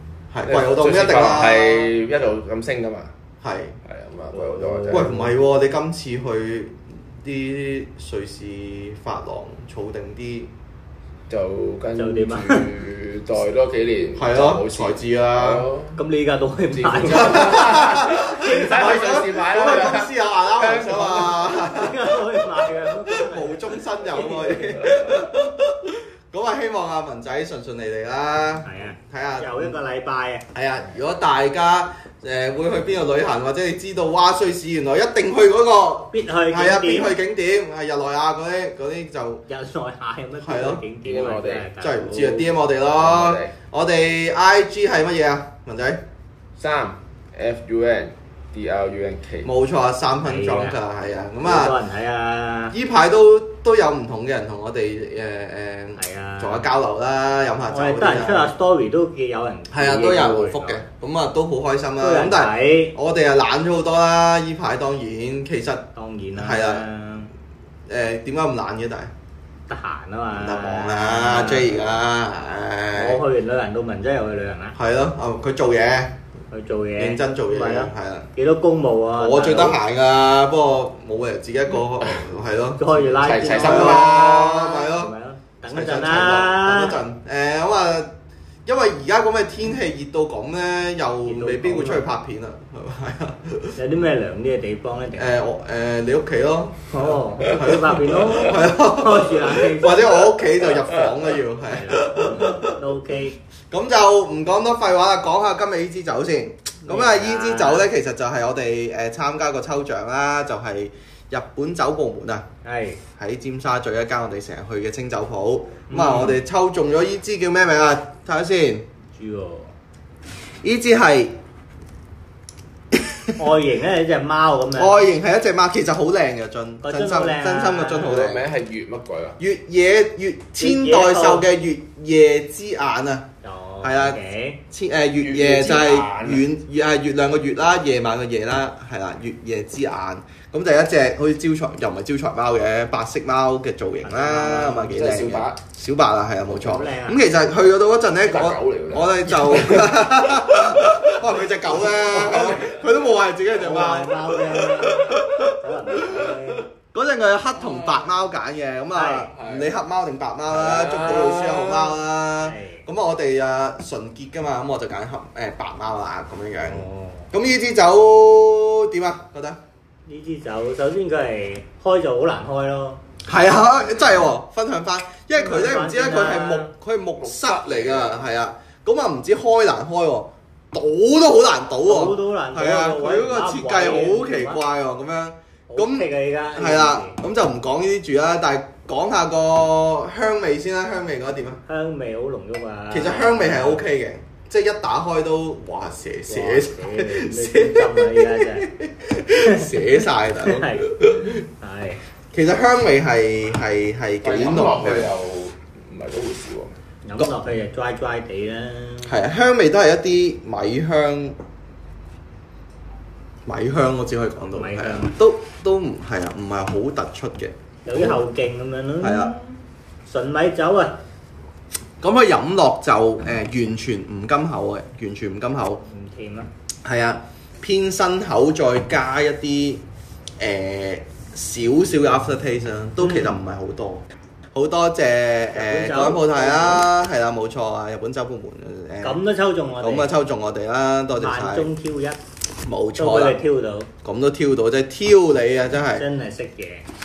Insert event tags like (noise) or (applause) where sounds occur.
係貴好多，唔一定啦。係一路咁升噶嘛，係係啊，咁啊貴好多。真喂係唔係喎，你今次去啲瑞士法郎儲定啲就跟就點啊住待多幾年，係就咯冇事財智 (laughs) 啦。咁你依家都可以自買負㗎，唔使去瑞士咁咪買啦啊公。司有牙啦，香啊嘛，依家都可以買嘅。 (laughs) 無中生有嗰啲。咁啊，希望阿文仔順順利利啦。係啊，睇下有一個禮拜啊，係啊，如果大家誒、呃、會去邊度旅行，或者你知道哇瑞士原來一定去嗰、個必去係啊景必點。去景點係日內亞嗰啲嗰啲就有內下有乜係咯景點啊？我哋真係唔知啊啲。 ，DM 我哋哦咯。我哋 IG 係乜嘢啊？文仔三 F U N D R U N K，冇錯啊，三分鐘㗎係係啊，咁好多啊人睇啊，呢排都都有唔同嘅人同我哋誒係啊誒做下交流啦，飲下我酒哋嗰得閒出啲下啊， story 都幾有人，係啊都有人回覆嘅，咁啊都好開心都啦。有咁人但係睇，我哋啊懶咗好多啦，呢排當然其實誒當然啦，係點解咁懶嘅？但係得閒啊嘛，唔得忙啦，J 而家，我去完旅行到文真又去旅行啦，係咯，哦佢做嘢，去做嘢，認真做嘢，咪係咯，啊，幾多公務啊？我最得閒㗎，不過冇人自己一個，係咯，都可以拉齊係齊心㗎咯，嘛係係咯，咪咯？等一陣啦，等一陣，誒咁啊，因為而家咁嘅天氣熱到咁咧，又未必會出去拍片啦，係啊，有啲咩涼啲嘅地方咧？定係 (laughs) 誒我誒你屋企咯，哦，去拍片咯，係咯，開住冷氣，或者我屋企就入房啦要，係。係啦都 OK。咁就唔講多廢話啦，講下今日呢支酒先。咁啊，呢支酒呢，其實就係我哋誒參加個抽獎啦，就係、日本酒部門啊，係喺尖沙咀一間我哋成日去嘅清酒鋪。咁啊、嗯我哋抽中咗呢支叫咩名啊？睇下先，豬喎。呢支係外形咧一隻貓咁樣，外形係一隻貓，其實好靚嘅樽，個真心樽好靚啊真心個樽好佢個靚名。係月乜鬼啊？越野越千代壽嘅越夜之眼啊！哦係啊 OK 千誒月夜就係月月係月亮個月啦，夜晚個夜啦，係啦，月夜之眼。咁就一隻好似招財又唔係招財貓嘅白色貓嘅造型啦，咁啊幾即靚係嘅小白，小白啊，係啊冇錯。好靚啊 (laughs) 咁其實去到嗰陣咧，小白我狗嚟㗎我哋就可能佢只狗咧， (laughs) 佢都冇話係自己係只貓。啊貓嘅，可能嗰陣佢黑同白貓揀嘅，咁啊係唔理黑貓定白貓啦，係啊捉到老鼠有熊貓啦。係咁啊我哋啊純潔噶嘛，咁我就揀黑誒白貓啦咁樣樣。哦，咁呢支酒點啊？覺得？呢支酒首先佢係開就好難開咯，係啊，真係喎，分享翻，因為佢咧唔知咧，分佢享返係木先啦佢係木塞嚟㗎，係啊，咁啊唔知開難開喎，賭都好難賭喎，賭都好難賭啊係啊，個佢位嗰個設計好奇怪喎，咁樣，好咁食嚟㗎，係啦，咁就唔講呢啲住啦，但係講下個香味先啦，香味覺得點啊？香味好濃郁啊，其實香味係 O K 嘅，即係一打開都哇寫寫寫寫浸啊依家真係。寫曬大佬 (laughs) 係係其實香味係係係幾飲濃落去嘅。啊又唔係嗰回事喎。飲落去就 dry dry 地啦，係啊，香味都係一啲米香，米香我只可以講到，米香係啊都都唔係啊，唔係好突出嘅，有啲後勁咁樣咯。係啊，純米酒啊，咁佢飲落就誒、呃完全唔甘口嘅，完全唔甘口，唔甜啊，係啊，偏辛口再加一啲誒少少嘅 after taste 啦，都其實唔係好多。好多謝誒嗯日本酒嗰間鋪頭啦，係啦，冇錯啊，日本酒部門誒，咁都抽中我哋，咁啊抽中我哋啦，多謝萬晒，中挑一，冇都錯啦俾。佢挑到，咁都挑到，真係挑你啊！真係真係識嘢。